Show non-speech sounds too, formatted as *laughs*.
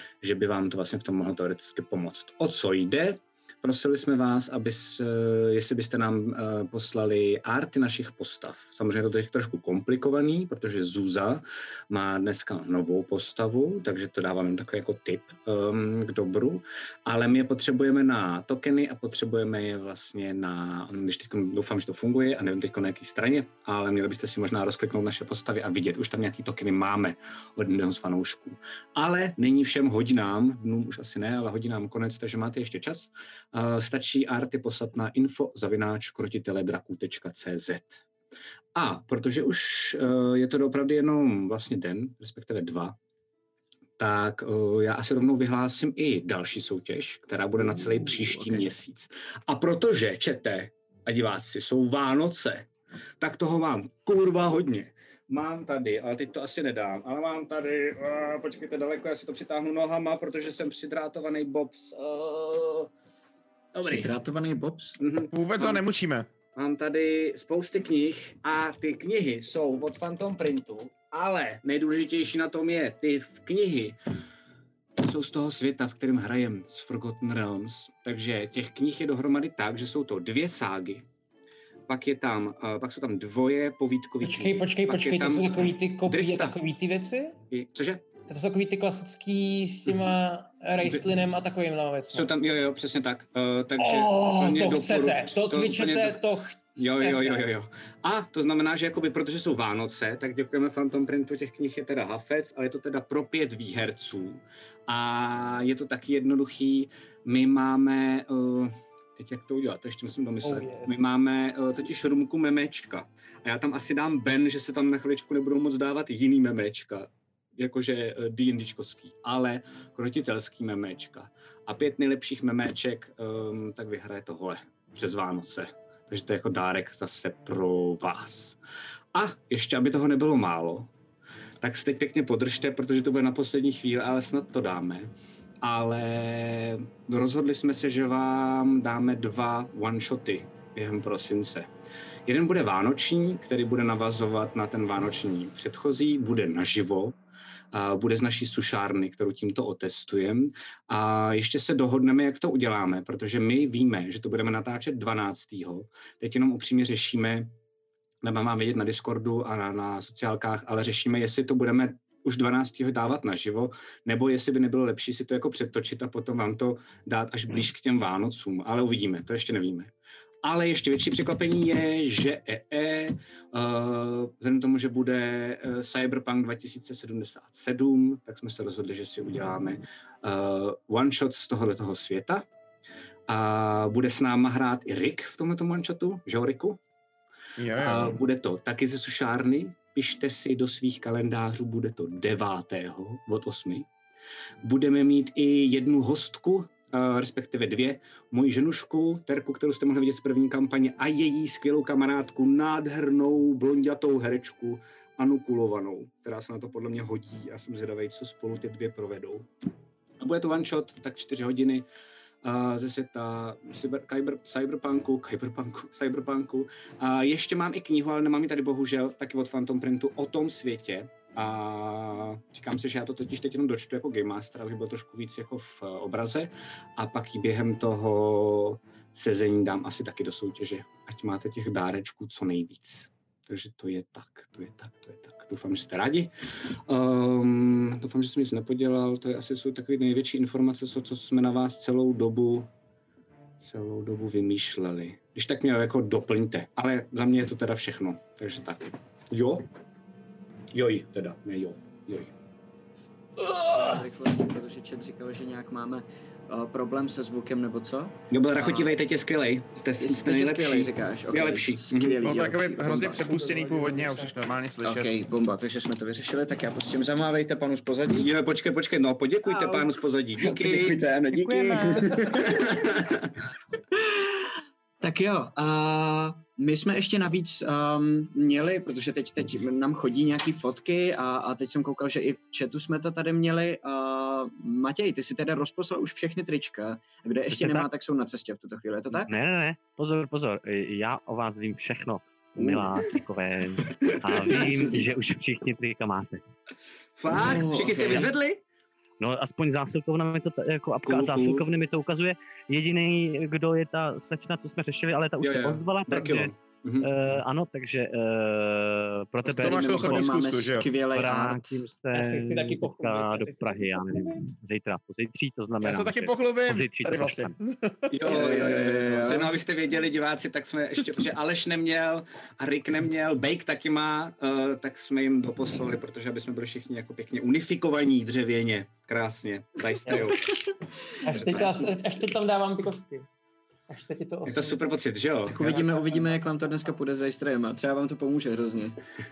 že by vám to vlastně v tom mohlo teoreticky pomoct. O co jde? Prosili jsme vás, aby, jestli byste nám eh, poslali arty našich postav. Samozřejmě to je trošku komplikovaný, protože Zuza má dneska novou postavu, takže to dávám jen takový jako tip um, k dobru, ale my je potřebujeme na tokeny a potřebujeme je vlastně na, když teď doufám, že to funguje a nevím teď na jaký straně, ale měli byste si možná rozkliknout naše postavy a vidět, už tam nějaký tokeny máme od jednoho z fanoušků. Ale není všem hodinám, dnům už asi ne, ale hodinám konec, takže máte ještě čas. Stačí arty poslat na info zavináč krotiteledraku.cz. A protože už uh, je to opravdu jenom vlastně den, respektive dva, tak uh, já asi rovnou vyhlásím i další soutěž, která bude na celý příští ok. okay. měsíc. A protože, čete a diváci, jsou Vánoce, tak toho mám kurva hodně. Mám tady, ale teď to asi nedám, ale mám tady, uh, počkejte daleko, já si to přitáhnu nohama, protože jsem přidrátovaný Bobs. Uh, dobrý. Přidrátovaný Bobs? Mhm. Vůbec ho nemučíme. Mám tady spousty knih a ty knihy jsou od Phantom Printu, ale nejdůležitější na tom je, ty v knihy jsou z toho světa, v kterém hrajem, z Forgotten Realms. Takže těch knih je dohromady tak, že jsou to dvě ságy, pak je tam, uh, pak jsou tam dvoje povídkové Počkej, počkej, Pak počkej, to jsou takový ty kopie, Drista. takový ty věci? Cože? To jsou takový ty klasický s těma Raistlinem a takovým věcmi. Jsou tam, jo, jo, přesně tak. Uh, takže Oh, to doporu- chcete, to twitchete, plně do- to chcete. Jo, jo, jo, jo, jo. A to znamená, že jakoby, protože jsou Vánoce, tak děkujeme Phantom Printu, těch knih je teda Hafec, ale je to teda pro pět výherců. A je to taky jednoduchý. My máme, uh, teď jak to udělat, to ještě musím domyslet. Oh, yes. My máme uh, totiž rumku memečka. A já tam asi dám Ben, že se tam na chviličku nebudou moc dávat jiný memečka jakože uh, D&Dčkovský, ale krotitelský memečka. A pět nejlepších memeček, um, tak vyhraje tohle přes Vánoce. Takže to je jako dárek zase pro vás. A ještě, aby toho nebylo málo, tak se teď pěkně podržte, protože to bude na poslední chvíli, ale snad to dáme. Ale rozhodli jsme se, že vám dáme dva one-shoty během prosince. Jeden bude vánoční, který bude navazovat na ten vánoční předchozí, bude naživo, bude z naší sušárny, kterou tímto otestujeme. A ještě se dohodneme, jak to uděláme, protože my víme, že to budeme natáčet 12. Teď jenom upřímně řešíme, nebo mám vědět na Discordu a na, na sociálkách, ale řešíme, jestli to budeme už 12. dávat naživo, nebo jestli by nebylo lepší si to jako přetočit a potom vám to dát až blíž k těm Vánocům. Ale uvidíme, to ještě nevíme. Ale ještě větší překvapení je, že EE, uh, vzhledem k tomu, že bude uh, Cyberpunk 2077, tak jsme se rozhodli, že si uděláme uh, one shot z tohoto světa. A bude s náma hrát i Rick v tomto one shotu, že jo, Ricku? Jo, A bude to taky ze sušárny. Pište si do svých kalendářů, bude to 9. od 8. Budeme mít i jednu hostku, eh, respektive dvě, moji ženušku, Terku, kterou jste mohli vidět z první kampaně, a její skvělou kamarádku, nádhernou blondětou herečku Anu Kulovanou, která se na to podle mě hodí a jsem zvědavý, co spolu ty dvě provedou. A bude to one shot, tak čtyři hodiny uh, ze světa cyber, kyber, cyberpunku, cyberpunku, cyberpunku. A ještě mám i knihu, ale nemám ji tady bohužel, taky od Phantom Printu o tom světě. A říkám si, že já to totiž teď jenom dočtu jako Game Master, abych byl trošku víc jako v eh, obraze a pak ji během toho sezení dám asi taky do soutěže, ať máte těch dárečků co nejvíc. Takže to je tak, to je tak, to je tak. Doufám, že jste rádi. Um, doufám, že jsem nic nepodělal. To je asi jsou takové největší informace, co, co jsme na vás celou dobu celou dobu vymýšleli. Když tak mě jako doplňte. Ale za mě je to teda všechno. Takže tak. Jo? Joj, teda, ne jo. Joj. Rychlosti, protože chat říkal, že nějak máme uh, problém se zvukem, nebo co? Jo, byl rachotivej, teď je skvělej. Jste, jste, Jste nejlepší. skvělý, říkáš. Je Okay. lepší. Skvělý, Byl jo, takový bomba. hrozně přepustěný původně a už jsi normálně slyšet. OK, bomba, takže jsme to vyřešili, tak já prostě zamávejte panu z pozadí. Jo, počkej, počkej, no poděkujte Au. pánu z pozadí. Díky. Děkujte, ano, díky. *laughs* Tak jo, a my jsme ještě navíc um, měli, protože teď, teď nám chodí nějaký fotky a, a teď jsem koukal, že i v chatu jsme to tady měli. Uh, Matěj, ty si teda rozposlal už všechny trička, kde ještě Přesně nemá, tak. tak jsou na cestě v tuto chvíli, je to tak? Ne, ne, ne, pozor, pozor, já o vás vím všechno, milá takové. *laughs* A vím, že už všichni trika máte. Fakt? Oh, Všichni se ok. vyzvedli? No aspoň zásilkovna mi to, jako apka Cool, zásilkovny mi to ukazuje. Jediný, kdo je ta slečna, co jsme řešili, ale ta už Jo, se jo. ozvala, takže Brakilo. Mhm. uh, ano, takže uh, pro tebe To máš to Mimochodem osobní máme zkusku, že jo? skvělej art. se Já se chci taky pochlubit, do Prahy, já nevím, zítra, pozítří, to znamená, Já se taky že pochlubím. pozítří to Tady vlastně. *laughs* Jo, jo, jo, jo. To no, abyste věděli, diváci, tak jsme ještě, protože Aleš neměl a Rick neměl, Bake taky má, uh, tak jsme jim doposlali, protože aby jsme byli všichni jako pěkně unifikovaní dřevěně. Krásně. Jo. Až teď, já, až teď tam dávám ty kostky. Až teď je to Je to super pocit, že jo? Tak uvidíme, uvidíme, jak vám to dneska půjde za Jstrema. Třeba vám to pomůže hrozně.